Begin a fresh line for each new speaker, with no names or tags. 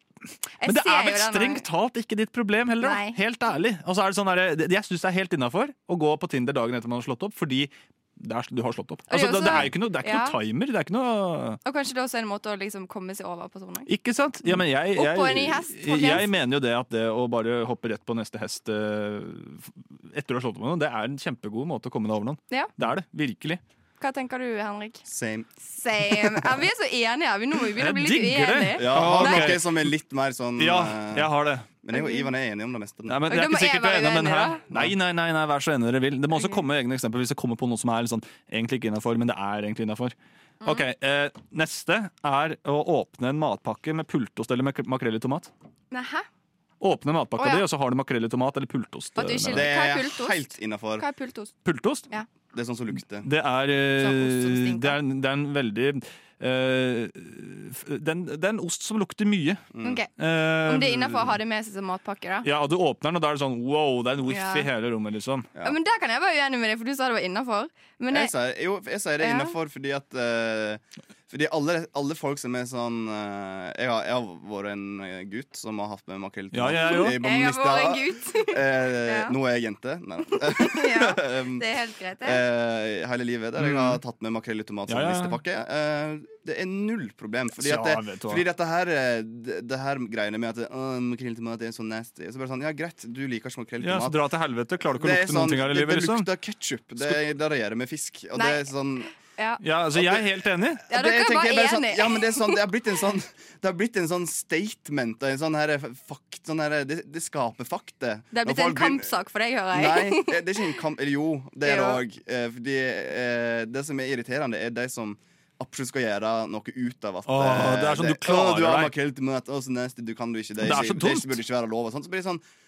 Jeg
Men det
ser
er vel
jo den,
strengt talt ikke ditt problem heller,
Nei.
da. Helt ærlig. Og så er det sånn der, det- Jeg syns det er helt innafor å gå på Tinder dagen etter man har slått opp, fordi det er, du har slått opp.
Og det er
Altså,
jo
det,
også-
det er jo ikke noe, det er ikke
ja.
noe timer. Det er ikke noe
eh, Og kanskje det er også en måte å liksom komme seg over på sånn også.
Ikke sant? Ja, men jeg,
Opp
jeg,
på en ny hest,
jeg,
folkens.
mener jo det at det å bare hoppe rett på neste hest eh, etter å ha slått opp med noen, det er en kjempegod måte å komme deg over noen.
Ja.
Det er det. Virkelig.
Hva tenker du, Henrik?
Same.
Same. Ja, vi er så enige her. Vi nå må vi begynne å bli litt
Jeg digger det.
uenige.
Jeg har
Nei.
noe som er litt mer sånn
Ja,
eh,
jeg har det.
Men jeg og Ivan er enige om det meste.
Nei, men
Ok,
det
da
er
må
ikke
jeg
sikkert vi er
være
enige, men
uenig,
her
da.
Nei, nei, nei, nei, vær så enige dere vil. Det må også komme egne eksempler hvis det kommer på noe som er litt sånn, egentlig ikke innafor, men det er egentlig innafor.
Mm.
Ok, eh, Neste er å åpne en matpakke med pultost eller mak makrell i tomat.
Nei, hæ?
Åpne matpakka
Å, ja.
di, og så har du makrell i tomat eller pultost.
At du
eh,
ikke-
med
Det
deg.
Hva er
er
pultost?
helt innafor.
Hva er pultost?
Pultost?
Det er sånn som lukter.
Det er, eh,
Sånn ost som stinker.
det er, en- det er en veldig eh, f- den, Det er en ost som lukter mye.
Ok.
Eh,
Om det er innafor å ha det med seg som matpakke, da?
Ja, og du åpner den, og da er det sånn wow, det er en whiff
Ja.
i hele rommet, liksom.
Ja.
Men der kan jeg være uenig med deg, for du sa det var innafor. Men
Jeg
jeg,
sier, jo, jeg sier det
Ja.
innafor fordi at eh, Fordi alle, alle folk som er sånn eh, jeg, har, jeg har vært en eh, gutt som har hatt med makrell
Ja, jeg er jo.
i
jeg har vært en
bomullsdager.
gutt.
Eh,
Ja.
Nå er jeg jente. Nei.
ja,
Um,
det er helt greit, det.
eh, hele livet der jeg har tatt med makrell i tomat som
Mm. Ja, ja.
listepakke. Eh, det er null problem. Fordi,
Ja,
at det,
vet du hva.
fordi dette her eh, det, det her greiene med at det, «Åh, makrell i tomat er så nasty. Så bare sånn, ja greit, du liker ikke makrell i
Ja, så dra
tomat.
til helvete. Klarer du ikke å
det,
lukte
er sånn,
noen ting her i
det,
livet?
det
liksom?
lukter ketsjup. Det, det regjerer med fisk. Og det
Nei.
er sånn
Ja.
Ja, altså, jeg er helt enig.
Ja,
det,
dere
jeg
er
tenker
bare
bare sånn,
enige.
ja, men det, er sånn, det har blitt en sånn Det har blitt en sånn statement. og En sånn her, fakt, sånn her, det, det skaper fakt, det.
Det har blitt
Når
en
folk begynner-
kampsak for deg, hører jeg.
Nei, det er ikke en kamp Eller jo, det er det
Jo.
òg. Fordi eh, det som er irriterende, er de som absolutt skal gjøre noe ut av at
Åh,
eh,
det er sånn du
«Åh, du har
klarer
makrell til mat, åh, så nasty, du kan du ikke. Det,
Det er
er
så
ikke,
dumt.
det burde ikke være lov. Og sånt. Så blir det sånn